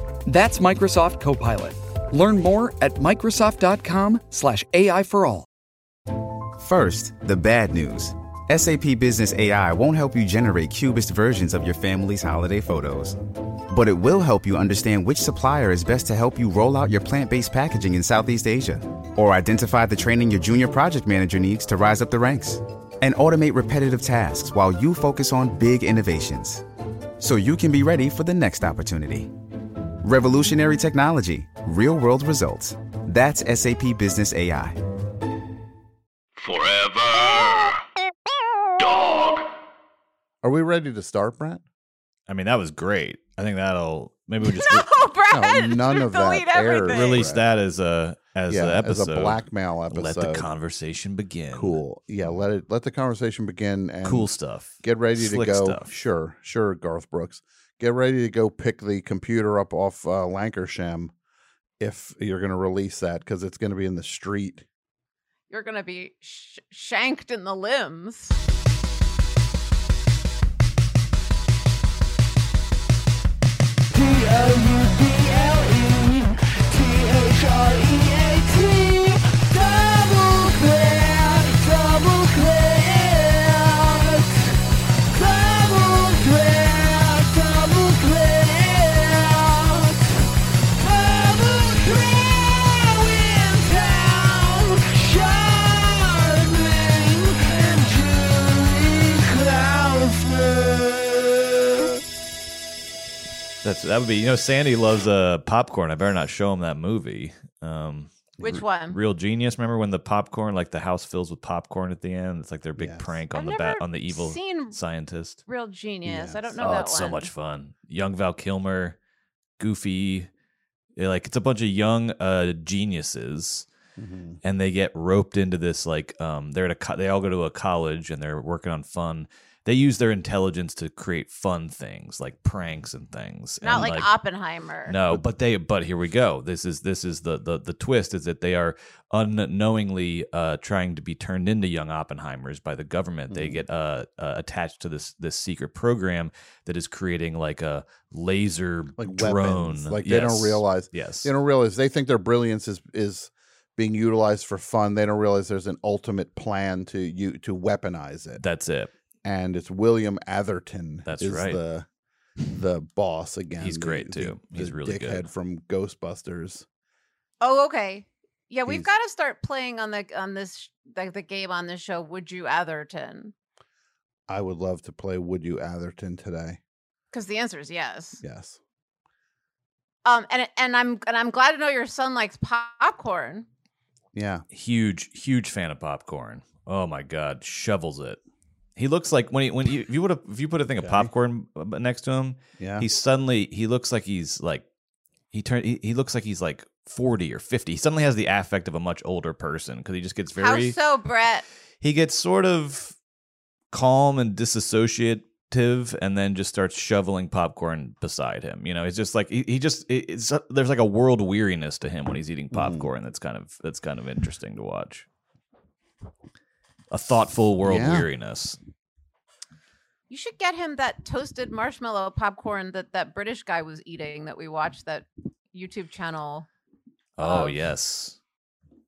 That's Microsoft Copilot. Learn more at Microsoft.com/slash AI for all. First, the bad news. SAP Business AI won't help you generate cubist versions of your family's holiday photos. But it will help you understand which supplier is best to help you roll out your plant based packaging in Southeast Asia, or identify the training your junior project manager needs to rise up the ranks, and automate repetitive tasks while you focus on big innovations so you can be ready for the next opportunity. Revolutionary technology, real world results. That's SAP Business AI. Forever. Dog. Are we ready to start, Brent? I mean, that was great. I think that'll maybe we just No, Brad. No, none of that Delete airs. everything. Really? release that as a as yeah, a episode. as a blackmail episode. Let the conversation begin. cool. Yeah, let it let the conversation begin and cool stuff. get ready Slick to go. stuff. Sure, sure, Garth Brooks. Get ready to go pick the computer up off uh, Lancashire if you're going to release that because it's going to be in the street. You're gonna be sh- shanked in the limbs. That's that would be you know Sandy loves uh popcorn. I better not show him that movie. Um, Which one? Real Genius. Remember when the popcorn like the house fills with popcorn at the end? It's like their big Yes. prank on I've the bat never on the evil seen scientist. Real genius. I Yes. don't know oh, that it's one. so much fun. Young Val Kilmer, Goofy. They're like it's a bunch of young uh geniuses. and they get roped into this like um they're at a co- they all go to a college and they're working on fun they use their intelligence to create fun things like pranks and things Not and, like, Oppenheimer. no but they but here we go this is this is the the, the twist is that they are unknowingly uh trying to be turned into young oppenheimers by the government they Mhm. get uh, uh attached to this this secret program that is creating like a laser Like drone weapons. Like they Yes. don't realize. yes They don't realize they think their brilliance is is being utilized for fun. They don't realize there's an ultimate plan to you to weaponize it. that's it and it's William Atherton. That's is right. The the boss again. He's the- great, the- too. He's the really dickhead good. from Ghostbusters. Oh, okay. Yeah, we've He's- got to start playing on the on this sh- like the game on this show. Would you Atherton? I would love to play Would You Atherton today. Because the answer is yes. Yes. Um, and and I'm and I'm glad to know your son likes popcorn. Yeah. huge huge fan of popcorn. Oh my god, shovels it. He looks like when he when you, if you would have if you put a thing of Okay. popcorn uh, next to him, Yeah. he suddenly he looks like he's like he turned he, he looks like he's like 40 or 50. He suddenly has the affect of a much older person cuz he just gets very How so, Brett? he gets sort of calm and disassociative and then just starts shoveling popcorn beside him. You know, it's just like he, he just it, it's uh, there's like a world weariness to him when he's eating popcorn. That's kind of that's kind of interesting to watch. A thoughtful world Yeah. weariness. You should get him that toasted marshmallow popcorn that that British guy was eating that we watched that YouTube channel. Oh Of- yes,